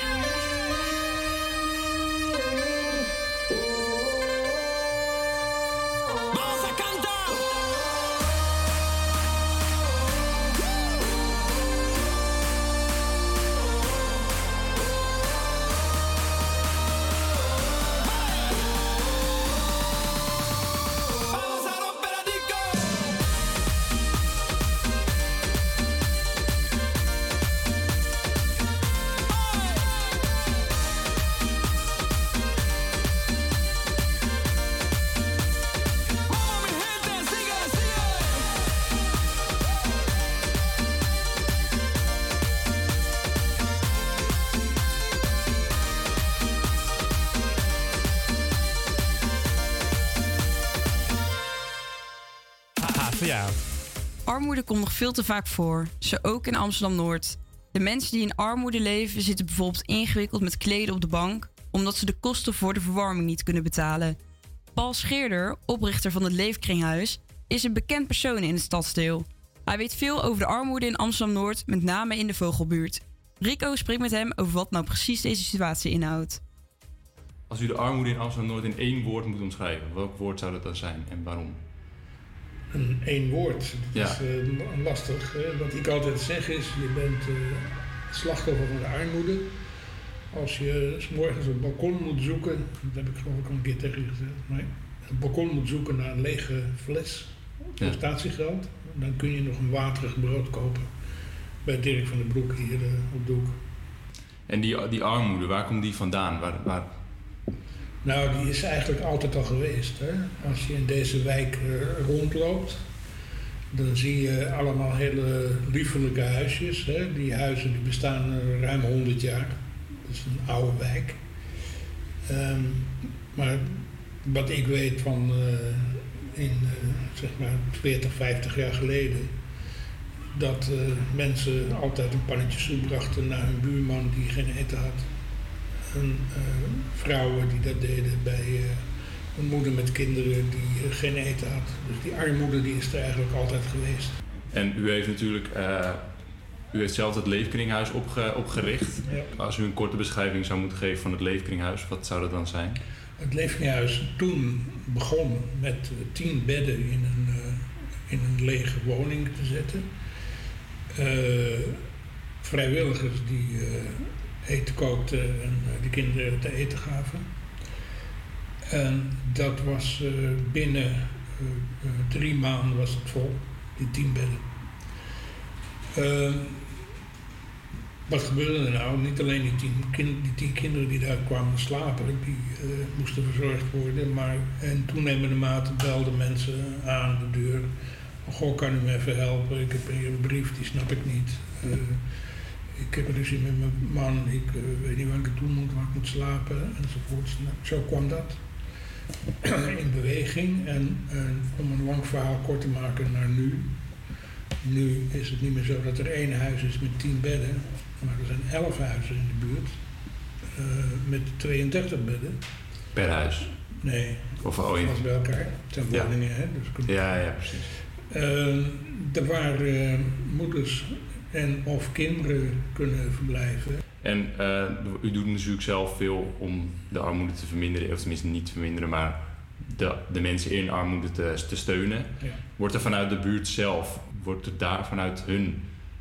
Armoede komt nog veel te vaak voor, zo ook in Amsterdam-Noord. De mensen die in armoede leven zitten bijvoorbeeld ingewikkeld met kleden op de bank... omdat ze de kosten voor de verwarming niet kunnen betalen. Paul Scheerder, oprichter van het Leefkringhuis, is een bekend persoon in het stadsdeel. Hij weet veel over de armoede in Amsterdam-Noord, met name in de Vogelbuurt. Rico spreekt met hem over wat nou precies deze situatie inhoudt. Als u de armoede in Amsterdam-Noord in één woord moet omschrijven, welk woord zou dat dan zijn en waarom? Een één woord. Dat is eh, lastig. Hè? Wat ik altijd zeg is, je bent eh, slachtoffer van de armoede. Als je 's morgens een balkon moet zoeken, dat heb ik geloof ik al een keer tegen je gezegd, nee, een balkon moet zoeken naar een lege fles Ja. statiegeld, dan kun je nog een waterig brood kopen bij Dirk van den Broek hier eh, op de hoek. En die, die armoede, waar komt die vandaan? Waar, waar, Nou, die is eigenlijk altijd al geweest. Hè? Als je in deze wijk eh, rondloopt, dan zie je allemaal hele liefelijke huisjes. Hè? Die huizen die bestaan eh, ruim 100 jaar. Dat is een oude wijk. Ehm, maar wat ik weet van eh, in zeg maar 40, 50 jaar geleden, dat mensen altijd een pannetje soep brachten naar hun buurman die geen eten had. En eh, vrouwen die dat deden bij eh, een moeder met kinderen die eh, geen eten had. Dus die armoede die is er eigenlijk altijd geweest. En u heeft natuurlijk, u heeft zelf het Leefkringhuis opge- opgericht. Ja. Als u een korte beschrijving zou moeten geven van het Leefkringhuis, wat zou dat dan zijn? Het Leefkringhuis toen begon met tien bedden in een, in een lege woning te zetten. Vrijwilligers die eten kookten en eh, de kinderen te eten gaven. En dat was eh, binnen eh, eh, drie maanden was het vol, die tien bedden. Ehm, wat gebeurde er nou? Niet alleen die tien, die tien kinderen die daar kwamen slapen, die eh, moesten verzorgd worden. Maar in toenemende mate belden mensen aan de deur. Goh, kan u me even helpen? Ik heb hier een brief, die snap ik niet. Eh, ik heb ruzie met mijn man, ik eh, weet niet waar ik naartoe moet, waar ik moet slapen, enzovoort. Nou, zo kwam dat in beweging. En om een lang verhaal kort te maken naar nu. Nu is het niet meer zo dat er één huis is met tien bedden, maar er zijn elf huizen in de buurt eh, met 32 bedden. Per huis? Nee, Of oh, in- alles bij elkaar. Het zijn Ja. woningen, hè? Dus Ja, ja, precies. Eh, er waar eh, moeders en of kinderen kunnen verblijven. En eh, u doet natuurlijk zelf veel om de armoede te verminderen, of tenminste niet te verminderen, maar de, de mensen in armoede te, te steunen. Ja. Wordt er vanuit de buurt zelf, wordt er daar vanuit hun